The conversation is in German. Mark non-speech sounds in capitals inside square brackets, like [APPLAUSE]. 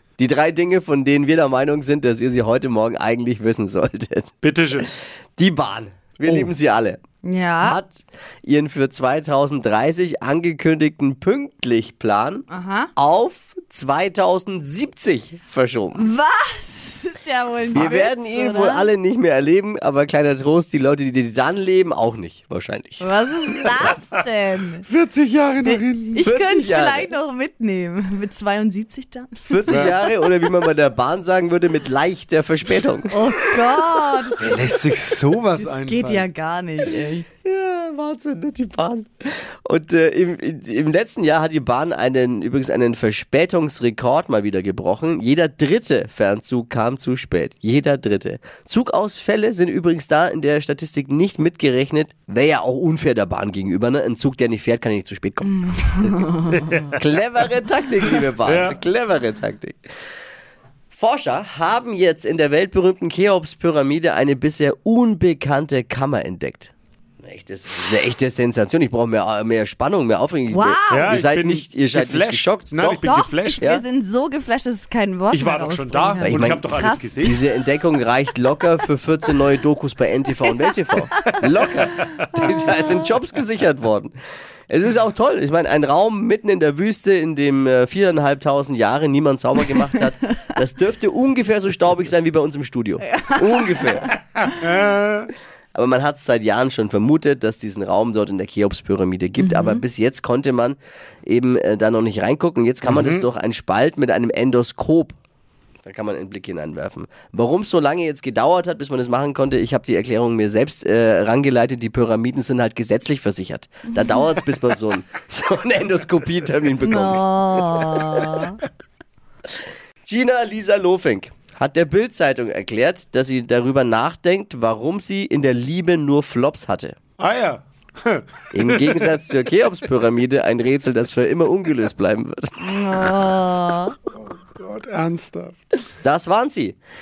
Die drei Dinge, von denen wir der Meinung sind, dass ihr sie heute Morgen eigentlich wissen solltet. [LAUGHS] Bitteschön. Die Bahn. Wir lieben sie alle. Oh. Ja. Hat ihren für 2030 angekündigten Pünktlichplan Aha. auf 2070 verschoben. Was? Das ist ja wohl ein Wir Witz, werden ihn oder? wohl alle nicht mehr erleben, aber kleiner Trost, die Leute, die dann leben, auch nicht, wahrscheinlich. Was ist das denn? 40 Jahre nach hinten. Ich 40 könnte es Jahre. vielleicht noch mitnehmen. Mit 72 dann? 40 Jahre oder wie man bei der Bahn sagen würde, mit leichter Verspätung. Oh Gott, das Wer lässt sich sowas einfallen? geht ja gar nicht, ey. [LAUGHS] Ja, Wahnsinn, ne, die Bahn. Und äh, im, im letzten Jahr hat die Bahn einen, übrigens einen Verspätungsrekord mal wieder gebrochen. Jeder dritte Fernzug kam zu spät. Jeder dritte. Zugausfälle sind übrigens da in der Statistik nicht mitgerechnet. Wäre ja auch unfair der Bahn gegenüber. Ne? Ein Zug, der nicht fährt, kann nicht zu spät kommen. Clevere Taktik, liebe Bahn. Ja. Clevere Taktik. Forscher haben jetzt in der weltberühmten Cheops-Pyramide eine bisher unbekannte Kammer entdeckt. Eine echte, eine echte Sensation. Ich brauche mehr, mehr Spannung, mehr Aufregung. Wow. Ja, ihr ich seid bin nicht, ihr seid geflasht. nicht geschockt. Nein, ich bin Doch, geflasht. ich, ja? wir sind so geflasht, dass es kein Wort Ich war mehr doch schon da und rausbringen kann. Ich ich, mein, habe doch alles krass. gesehen. Diese Entdeckung reicht locker für 14 neue Dokus bei NTV und WeltTV. Locker. [LAUGHS] Da sind Jobs gesichert worden. Es ist auch toll. Ich meine, ein Raum mitten in der Wüste, in dem äh, viereinhalbtausend Jahre niemand sauber gemacht hat, das dürfte ungefähr so staubig sein wie bei uns im Studio. Ungefähr. Aber man hat es seit Jahren schon vermutet, dass diesen Raum dort in der Cheops-Pyramide gibt. Aber bis jetzt konnte man eben äh, da noch nicht reingucken. Jetzt kann man das durch einen Spalt mit einem Endoskop. Da kann man einen Blick hineinwerfen. Warum es so lange jetzt gedauert hat, bis man das machen konnte, ich habe die Erklärung mir selbst äh, rangeleitet. Die Pyramiden sind halt gesetzlich versichert. Da dauert es, bis man so, ein, so einen Endoskopietermin bekommt. No. Gina Lisa Lofink hat der Bild-Zeitung erklärt, dass sie darüber nachdenkt, warum sie in der Liebe nur Flops hatte. Ah ja. Im Gegensatz zur Cheops-Pyramide ein Rätsel, das für immer ungelöst bleiben wird. Gott, ernsthaft. Das waren sie.